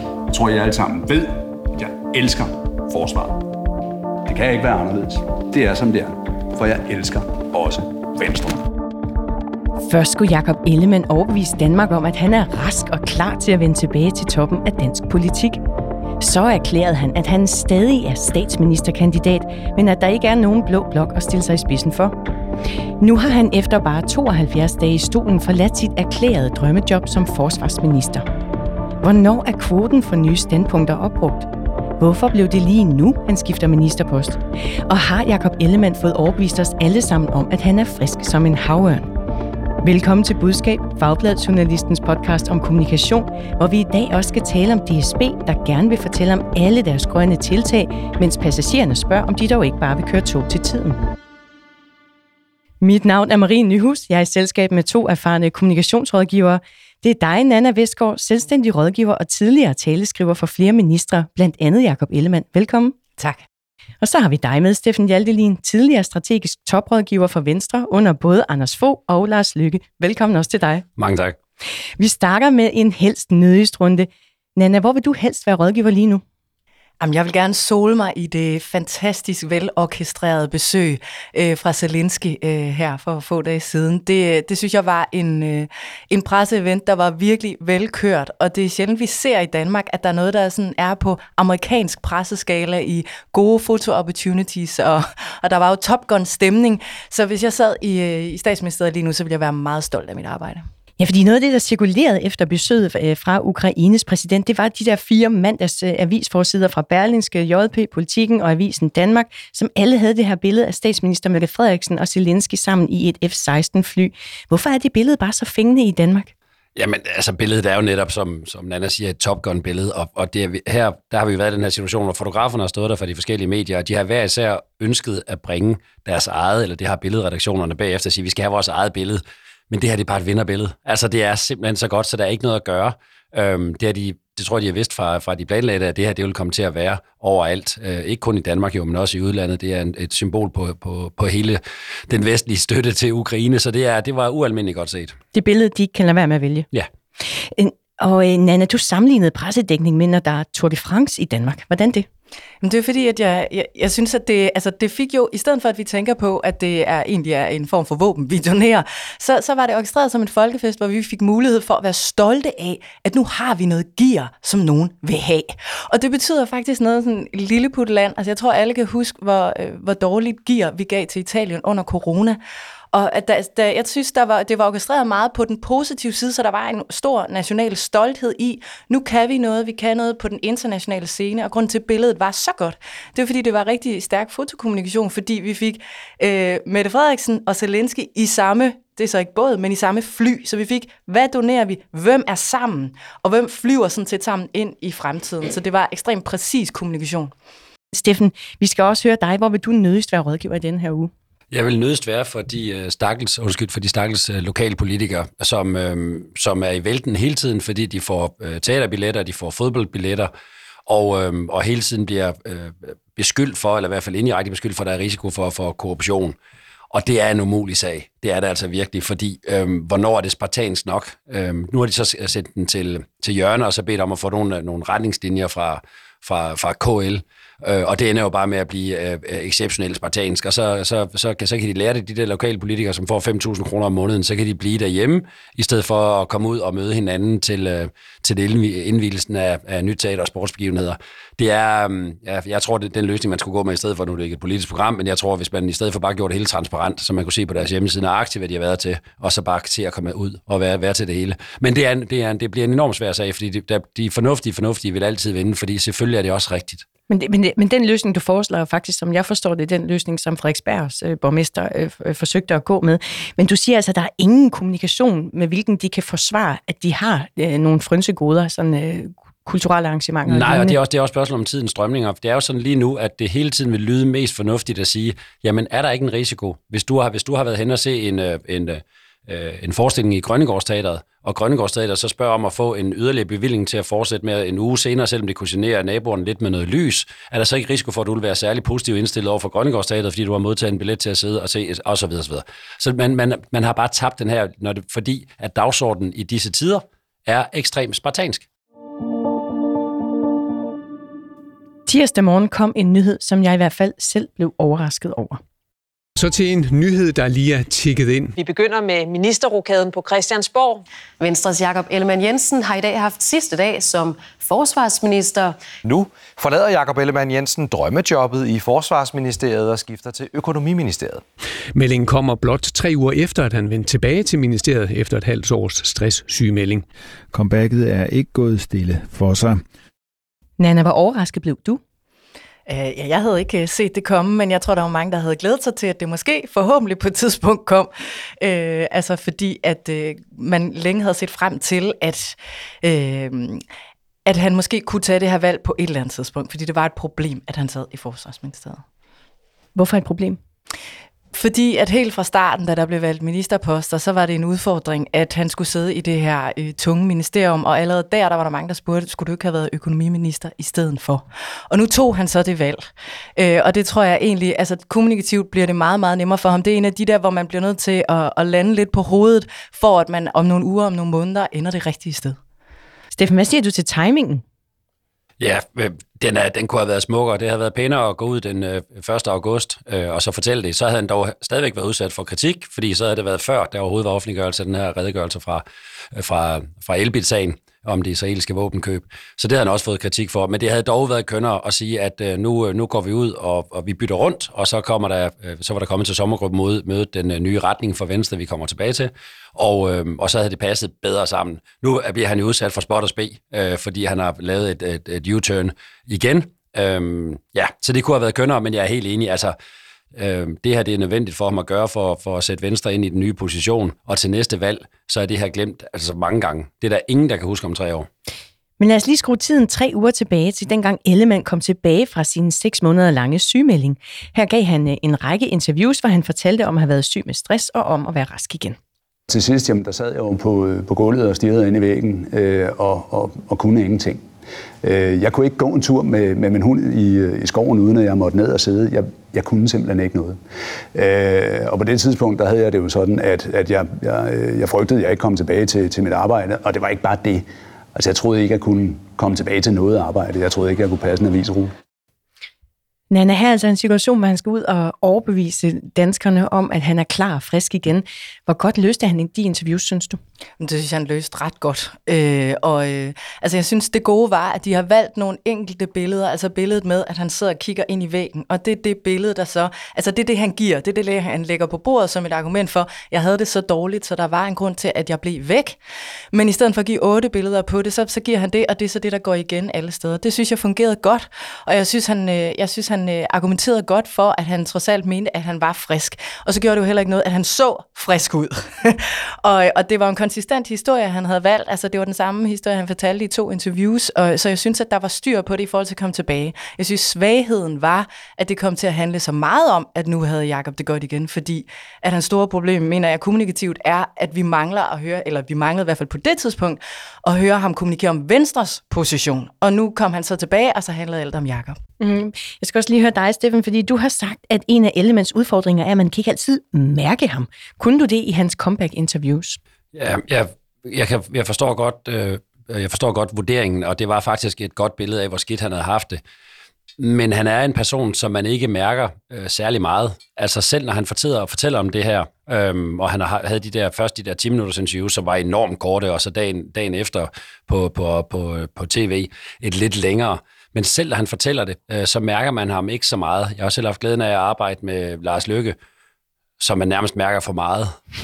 Jeg tror, I alle sammen ved, at jeg elsker forsvaret. Det kan ikke være anderledes. Det er, som det er. For jeg elsker også Venstre. Først skulle Jakob Ellemann overbevise Danmark om, at han er rask og klar til at vende tilbage til toppen af dansk politik. Så erklærede han, at han stadig er statsministerkandidat, men at der ikke er nogen blå blok at stille sig i spidsen for. Nu har han efter bare 72 dage i stolen forladt sit erklærede drømmejob som forsvarsminister. Hvornår er kvoten for nye standpunkter opbrugt? Hvorfor blev det lige nu, han skifter ministerpost? Og har Jakob Ellemann fået overbevist os alle sammen om, at han er frisk som en havørn? Velkommen til Budskab, Fagbladet Journalistens podcast om kommunikation, hvor vi i dag også skal tale om DSB, der gerne vil fortælle om alle deres grønne tiltag, mens passagererne spørger, om de dog ikke bare vil køre tog til tiden. Mit navn er Marie Nyhus. Jeg er i selskab med to erfarne kommunikationsrådgivere. Det er dig, Nana Vestgaard, selvstændig rådgiver og tidligere taleskriver for flere ministre, blandt andet Jakob Ellemann. Velkommen. Tak. Og så har vi dig med, Steffen Hjaldelin, tidligere strategisk toprådgiver for Venstre under både Anders Fogh og Lars Lykke. Velkommen også til dig. Mange tak. Vi starter med en helst nødigst runde. Nana, hvor vil du helst være rådgiver lige nu? Jamen, jeg vil gerne sole mig i det fantastisk velorkestrerede besøg øh, fra Zelensky øh, her for få dage siden. Det, øh, det synes jeg var en, øh, en presseevent, der var virkelig velkørt, og det er sjældent, vi ser i Danmark, at der er noget, der sådan er på amerikansk presseskala i gode foto-opportunities, og, og der var jo Top Gun-stemning. Så hvis jeg sad i, øh, i statsministeriet lige nu, så ville jeg være meget stolt af mit arbejde. Ja, fordi noget af det, der cirkulerede efter besøget øh, fra Ukraines præsident, det var de der fire mandags øh, avisforsider fra Berlinske, JP, Politikken og Avisen Danmark, som alle havde det her billede af statsminister Mette Frederiksen og Zelensky sammen i et F-16-fly. Hvorfor er det billede bare så fængende i Danmark? Jamen, altså billedet er jo netop, som, som Nana siger, et Top Gun-billede, og, og det er, her der har vi været i den her situation, hvor fotograferne har stået der fra de forskellige medier, og de har hver især ønsket at bringe deres eget, eller det har billedredaktionerne bagefter at sige, vi skal have vores eget billede. Men det her det er bare et vinderbillede. Altså, det er simpelthen så godt, så der er ikke noget at gøre. Øhm, det, er de, det tror jeg, de har vidst fra, fra de planlagte, at det her det vil komme til at være overalt. Øh, ikke kun i Danmark jo, men også i udlandet. Det er en, et symbol på, på, på hele den vestlige støtte til Ukraine, så det, er, det var ualmindeligt godt set. Det billede, de ikke kan lade være med at vælge. Ja. Og øh, Nana, du sammenlignede pressedækning med, når der er Tour de France i Danmark. Hvordan det? Men det er fordi, at jeg, jeg, jeg synes, at det, altså det fik jo, i stedet for at vi tænker på, at det er egentlig er en form for våben, vi donerer, så, så var det orkestreret som en folkefest, hvor vi fik mulighed for at være stolte af, at nu har vi noget gear, som nogen vil have. Og det betyder faktisk noget sådan lilleputland. lille land. Altså jeg tror, alle kan huske, hvor, øh, hvor dårligt gear vi gav til Italien under corona. Og at der, der, jeg synes, der var, det var orkestreret meget på den positive side, så der var en stor national stolthed i, nu kan vi noget, vi kan noget på den internationale scene, og grund til, at billedet var så godt, det var, fordi det var rigtig stærk fotokommunikation, fordi vi fik øh, Mette Frederiksen og Zelensky i samme det er så ikke båd, men i samme fly. Så vi fik, hvad donerer vi? Hvem er sammen? Og hvem flyver sådan set sammen ind i fremtiden? Så det var ekstremt præcis kommunikation. Steffen, vi skal også høre dig. Hvor vil du nødigst være rådgiver i denne her uge? Jeg vil nødst være for de uh, stakkels, undskyld, for de stakkels øh, uh, lokale politikere, som, uh, som er i vælten hele tiden, fordi de får uh, teaterbilletter, de får fodboldbilletter, og, øh, og hele tiden bliver øh, beskyldt for, eller i hvert fald indirekte beskyldt for, at der er risiko for, for korruption. Og det er en umulig sag. Det er det altså virkelig, fordi øh, hvornår er det spartansk nok? Øh, nu har de så sendt den til, til hjørne, og så bedt om at få nogle, nogle retningslinjer fra, fra, fra KL, øh, og det ender jo bare med at blive øh, øh exceptionelt spartansk, og så, så, så, kan, så kan de lære det, de der lokale politikere, som får 5.000 kroner om måneden, så kan de blive derhjemme, i stedet for at komme ud og møde hinanden til, øh, til indvielsen af, af nyt teater og sportsbegivenheder. Det er, øh, ja, jeg tror, det er den løsning, man skulle gå med, i stedet for, nu er det ikke et politisk program, men jeg tror, hvis man i stedet for bare gjorde det hele transparent, så man kunne se på deres hjemmeside nøjagtigt, hvad de har været til, og så bare til at komme ud og være, være til det hele. Men det, er, det, er, det bliver en enorm svær sag, fordi de, de fornuftige, fornuftige vil altid vinde, fordi selvfølgelig er det også rigtigt. Men, men, men den løsning, du foreslår faktisk, som jeg forstår det, er den løsning, som Frederiksbergs øh, borgmester øh, øh, forsøgte at gå med. Men du siger altså, at der er ingen kommunikation, med hvilken de kan forsvare, at de har øh, nogle frynsegoder, sådan øh, kulturelle arrangementer. Nej, og det er også, det er også spørgsmål om tidens strømninger. Det er jo sådan lige nu, at det hele tiden vil lyde mest fornuftigt at sige, jamen er der ikke en risiko? Hvis du har, hvis du har været hen og se en, øh, en, en øh, en forestilling i Grønnegårdsteateret, og Grønnegårdsteateret så spørger om at få en yderligere bevilling til at fortsætte med en uge senere, selvom det kunne genere naboerne lidt med noget lys, er der så ikke risiko for, at du vil være særlig positiv indstillet over for Grønnegårdsteateret, fordi du har modtaget en billet til at sidde og se, og så videre, så videre. Så man, man, man har bare tabt den her, når det, fordi at dagsordenen i disse tider er ekstremt spartansk. Tirsdag morgen kom en nyhed, som jeg i hvert fald selv blev overrasket over. Så til en nyhed, der lige er tikket ind. Vi begynder med ministerrokaden på Christiansborg. Venstres Jakob Ellemann Jensen har i dag haft sidste dag som forsvarsminister. Nu forlader Jakob Ellemann Jensen drømmejobbet i Forsvarsministeriet og skifter til Økonomiministeriet. Meldingen kommer blot tre uger efter, at han vendte tilbage til ministeriet efter et halvt års stress-sygemelding. Comebacket er ikke gået stille for sig. Nana, hvor overrasket blev du? Uh, ja, jeg havde ikke øh, set det komme, men jeg tror, der var mange, der havde glædet sig til, at det måske forhåbentlig på et tidspunkt kom. Uh, altså fordi, at uh, man længe havde set frem til, at, uh, at han måske kunne tage det her valg på et eller andet tidspunkt, fordi det var et problem, at han sad i Forsvarsministeriet. Hvorfor et problem? Fordi at helt fra starten, da der blev valgt ministerposter, så var det en udfordring, at han skulle sidde i det her øh, tunge ministerium, og allerede der, der var der mange, der spurgte, skulle du ikke have været økonomiminister i stedet for? Og nu tog han så det valg. Øh, og det tror jeg egentlig, altså kommunikativt bliver det meget, meget nemmere for ham. Det er en af de der, hvor man bliver nødt til at, at lande lidt på hovedet, for at man om nogle uger, om nogle måneder, ender det rigtige sted. Steffen, hvad siger du til timingen? Ja, øh, den, er, den kunne have været smukkere. Det havde været pænere at gå ud den øh, 1. august øh, og så fortælle det. Så havde han dog stadigvæk været udsat for kritik, fordi så havde det været før, der overhovedet var offentliggørelse af den her redegørelse fra, øh, fra, fra Elbit-sagen om det israelske våbenkøb. Så det havde han også fået kritik for. Men det havde dog været kønnere at sige, at øh, nu, øh, nu går vi ud, og, og vi bytter rundt, og så, kommer der, øh, så var der kommet til sommergruppen møde, møde den øh, nye retning for Venstre, vi kommer tilbage til. Og, øh, og så havde det passet bedre sammen. Nu bliver han jo udsat for spot og spe, øh, fordi han har lavet et, et, et U-turn igen. Øh, ja, så det kunne have været kønnere, men jeg er helt enig. Altså, øh, det her det er nødvendigt for ham at gøre for, for at sætte Venstre ind i den nye position, og til næste valg, så er det her glemt altså mange gange. Det er der ingen, der kan huske om tre år. Men lad os lige skrue tiden tre uger tilbage til dengang Ellemann kom tilbage fra sin seks måneder lange sygemelding. Her gav han øh, en række interviews, hvor han fortalte om at have været syg med stress og om at være rask igen. Til sidst, jamen, der sad jeg jo på, øh, på gulvet og stirrede ind i væggen øh, og, og, og kunne ingenting. Øh, jeg kunne ikke gå en tur med, med min hund i, øh, i skoven, uden at jeg måtte ned og sidde. Jeg, jeg kunne simpelthen ikke noget. Øh, og på det tidspunkt, der havde jeg det jo sådan, at, at jeg, jeg, øh, jeg frygtede, at jeg ikke kom tilbage til, til mit arbejde. Og det var ikke bare det. Altså, jeg troede ikke, at jeg kunne komme tilbage til noget arbejde. Jeg troede ikke, at jeg kunne passe en avisrute. Nana, her er altså en situation, hvor han skal ud og overbevise danskerne om, at han er klar og frisk igen. Hvor godt løste han de interviews, synes du? Det synes jeg, han løste ret godt. Øh, og øh, altså, jeg synes, det gode var, at de har valgt nogle enkelte billeder. Altså billedet med, at han sidder og kigger ind i væggen. Og det er det billede, der så... Altså det er det, han giver. Det er det, han lægger på bordet som et argument for, jeg havde det så dårligt, så der var en grund til, at jeg blev væk. Men i stedet for at give otte billeder på det, så, så giver han det, og det er så det, der går igen alle steder. Det synes jeg fungerede godt. Og jeg synes, han, øh, jeg synes, han øh, argumenterede godt for, at han trods alt mente, at han var frisk. Og så gjorde det jo heller ikke noget, at han så frisk ud. og, og det var en konsistent historie, han havde valgt. Altså, det var den samme historie, han fortalte i to interviews. Og, så jeg synes, at der var styr på det i forhold til at komme tilbage. Jeg synes, svagheden var, at det kom til at handle så meget om, at nu havde Jakob det godt igen. Fordi at hans store problem, mener jeg kommunikativt, er, at vi mangler at høre, eller vi manglede i hvert fald på det tidspunkt, at høre ham kommunikere om Venstres position. Og nu kom han så tilbage, og så handlede alt om Jakob. Mm. Jeg skal også lige høre dig, Steffen, fordi du har sagt, at en af Ellemands udfordringer er, at man kan ikke altid mærke ham. Kunne du det i hans comeback-interviews? Ja, jeg, jeg, kan, jeg, forstår godt, øh, jeg forstår godt vurderingen, og det var faktisk et godt billede af, hvor skidt han havde haft det. Men han er en person, som man ikke mærker øh, særlig meget. Altså selv når han fortæller, fortæller om det her, øhm, og han havde de der først de der 10 minutters interview, som var enormt korte, og så dagen, dagen efter på, på, på, på tv et lidt længere. Men selv når han fortæller det, øh, så mærker man ham ikke så meget. Jeg har selv haft glæden af at arbejde med Lars Lykke, som man nærmest mærker for meget.